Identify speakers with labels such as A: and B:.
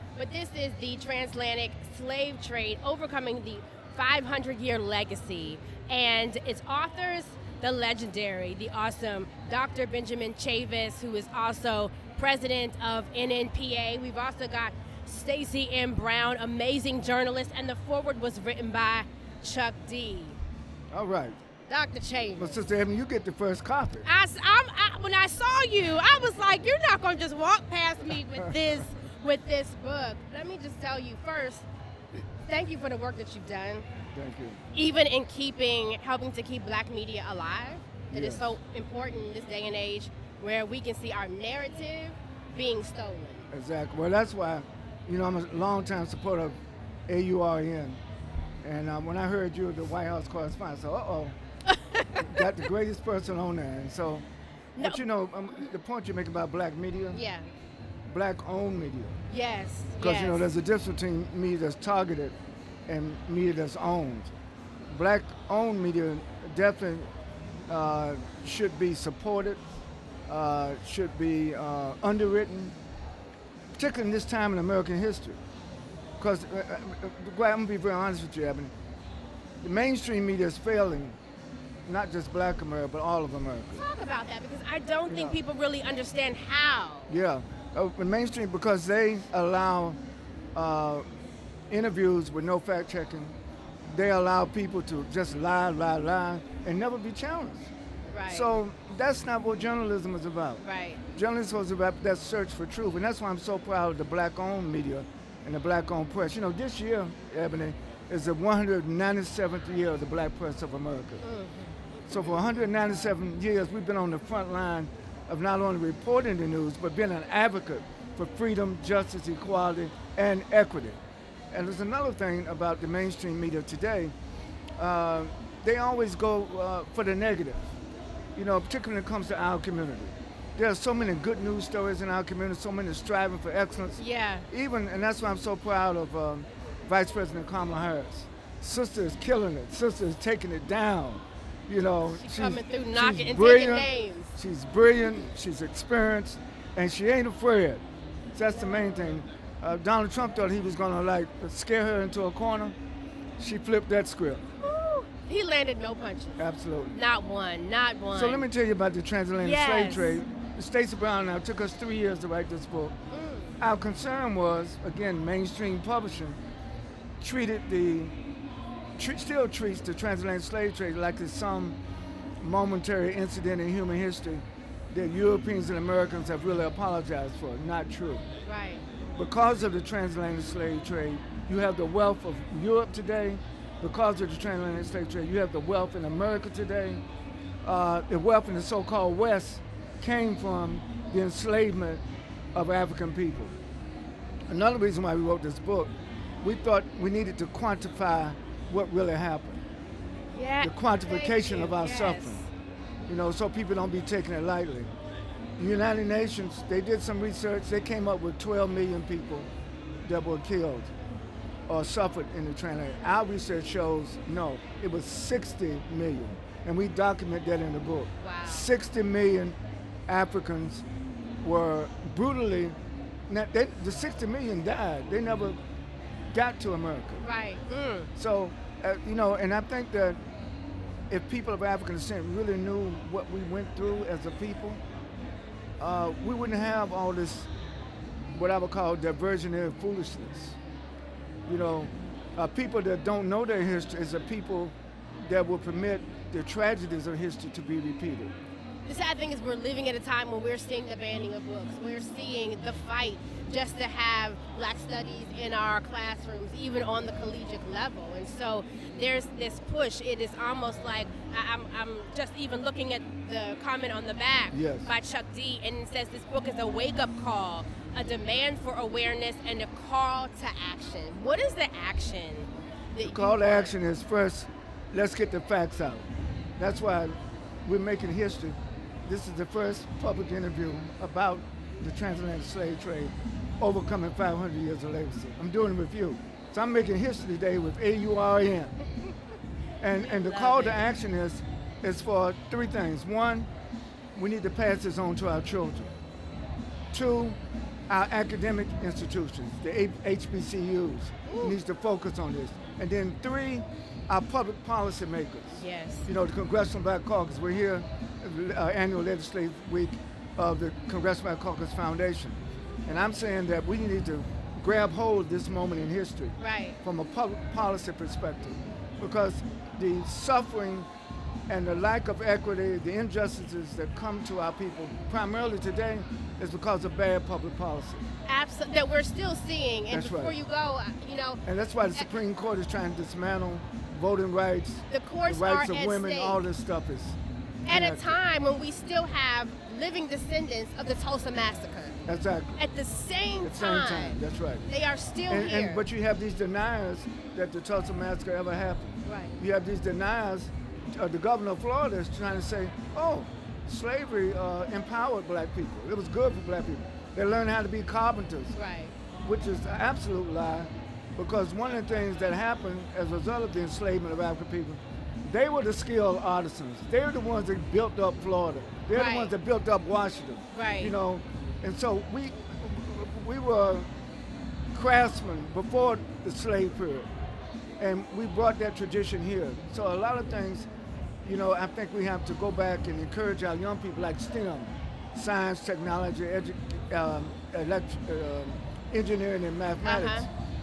A: But this is the Transatlantic Slave Trade Overcoming the 500 Year Legacy. And its authors, the legendary, the awesome Dr. Benjamin Chavis, who is also president of NNPA. We've also got Stacy M. Brown, amazing journalist, and the foreword was written by Chuck D.
B: All right.
A: Dr. Chavis.
B: But Sister Ebony, you get the first copy.
A: I, I'm, I, when I saw you, I was like, you're not going to just walk past me with this with this book. Let me just tell you first, thank you for the work that you've done.
B: Thank you.
A: Even in keeping, helping to keep black media alive, that is
B: Yes.
A: so important in this day and age where we can see our narrative being stolen.
B: Exactly. Well, that's why, you know, I'm a longtime supporter of AURN. And um, when I heard you were the White House correspondent, I said, uh-oh, got the greatest person on there. And so,
A: No.
B: but you know, um, the point you're making about black media,
A: Yeah.
B: black-owned media.
A: Yes.
B: Because,
A: yes.
B: you know, there's a difference between media that's targeted and media that's owned. Black-owned media definitely uh, should be supported, uh, should be uh, underwritten, particularly in this time in American history. Because, uh, uh, I'm going to be very honest with you, Ebony. The mainstream media is failing, not just black America, but all of America.
A: Talk about that because I don't think
B: Yeah.
A: people really understand how.
B: Yeah, uh, the mainstream because they allow uh, interviews with no fact checking. They allow people to just lie, lie, lie, and never be challenged.
A: Right.
B: So that's not what journalism is about.
A: Right.
B: Journalism is about that search for truth, and that's why I'm so proud of the black-owned media and the black-owned press. You know, this year, Ebony, is the 197th year of the Black Press of America. So for 197 years, we've been on the front line of not only reporting the news, but being an advocate for freedom, justice, equality, and equity. And there's another thing about the mainstream media today. Uh, they always go uh, for the negative, you know, particularly when it comes to our community. There are so many good news stories in our community, so many striving for excellence
A: Yeah.
B: even, and that's why I'm so proud of um, Vice President Kamala Harris. Sister is killing it. Sister is taking it down. You know,
A: She's coming through, knocking and taking names.
B: She's brilliant. She's experienced, and she ain't afraid. That's the main thing. Uh, Donald Trump thought he was gonna like scare her into a corner. She flipped that script.
A: Woo. He landed no punches.
B: Absolutely.
A: Not one. Not one.
B: So let me tell you about the transatlantic
A: Yes.
B: slave trade. Stacy Brown now took us three years to write this book.
A: Mm.
B: Our concern was, again, mainstream publishing treated the, still treats the transatlantic slave trade like it's some momentary incident in human history that Europeans and Americans have really apologized for. Not true.
A: Right.
B: Because of the transatlantic slave trade, you have the wealth of Europe today. Because of the transatlantic slave trade, you have the wealth in America today. Uh, the wealth in the so-called West came from the enslavement of African people. Another reason why we wrote this book, we thought we needed to quantify what really happened,
A: Yeah.
B: the quantification of our
A: Yes.
B: suffering, you know, so people don't be taking it lightly. The United Nations, they did some research, they came up with 12 million people that were killed or suffered in the transatlantic. Our research shows no, it was 60 million, and we document that in the book.
A: Wow.
B: 60 million Africans were brutally, they, the 60 million died. They never got to America.
A: Right. Mm.
B: So, uh, you know, and I think that if people of African descent really knew what we went through as a people, uh, we wouldn't have all this, what I would call diversionary foolishness. You know, uh, people that don't know their history is a people that will permit the tragedies of history to be repeated.
A: The sad thing is we're living at a time when we're seeing the banning of books. We're seeing the fight just to have black studies in our classrooms, even on the collegiate level. And so there's this push. It is almost like I- I'm, I'm just even looking at the comment on the back
B: Yes.
A: by Chuck D, and it says this book is a wake-up call, a demand for awareness, and a call to action. What is the action?
B: The call to action is first, let's get the facts out. That's why we're making history. This is the first public interview about the transatlantic slave trade, overcoming 500 years of legacy. I'm doing it with you. So I'm making history today with AURN. And and the call to action is is for three things. One, we need to pass this on to our children. Two, our academic institutions, the HBCUs,
A: Ooh.
B: needs to focus on this. And then three, our public policy makers.
A: Yes.
B: You know, the Congressional Black Caucus. We're here, uh, annual legislative week of the Congressional Caucus Foundation. And I'm saying that we need to grab hold of this moment in history
A: Right.
B: from a public policy perspective because the suffering and the lack of equity, the injustices that come to our people primarily today is because of bad public policy.
A: Absolutely. That we're still seeing. And
B: That's
A: before
B: right.
A: you go, uh, you know,
B: And that's why the Supreme Court is trying to dismantle voting rights,
A: the
B: the rights of women,
A: stake
B: all this stuff is
A: at a time when we still have living descendants of the Tulsa massacre.
B: Exactly.
A: At the same
B: At the same
A: time,
B: time, that's right.
A: they are still
B: And,
A: here.
B: and but you have these deniers that the Tulsa massacre ever happened.
A: right.
B: You have these deniers. Uh, the governor of Florida is trying to say, "Oh, slavery uh, empowered black people. It was good for black people. They learned how to be carpenters."
A: Right.
B: which is an absolute lie, because one of the things that happened as a result of the enslavement of African people, they were the skilled artisans. They were the ones that built up Florida. They're
A: Right.
B: the ones that built up Washington.
A: Right.
B: You know, and so we we were craftsmen before the slave period, and we brought that tradition here. So a lot of things, you know, I think we have to go back and encourage our young people like STEM, science, technology, edu- um, elect- um engineering, and mathematics.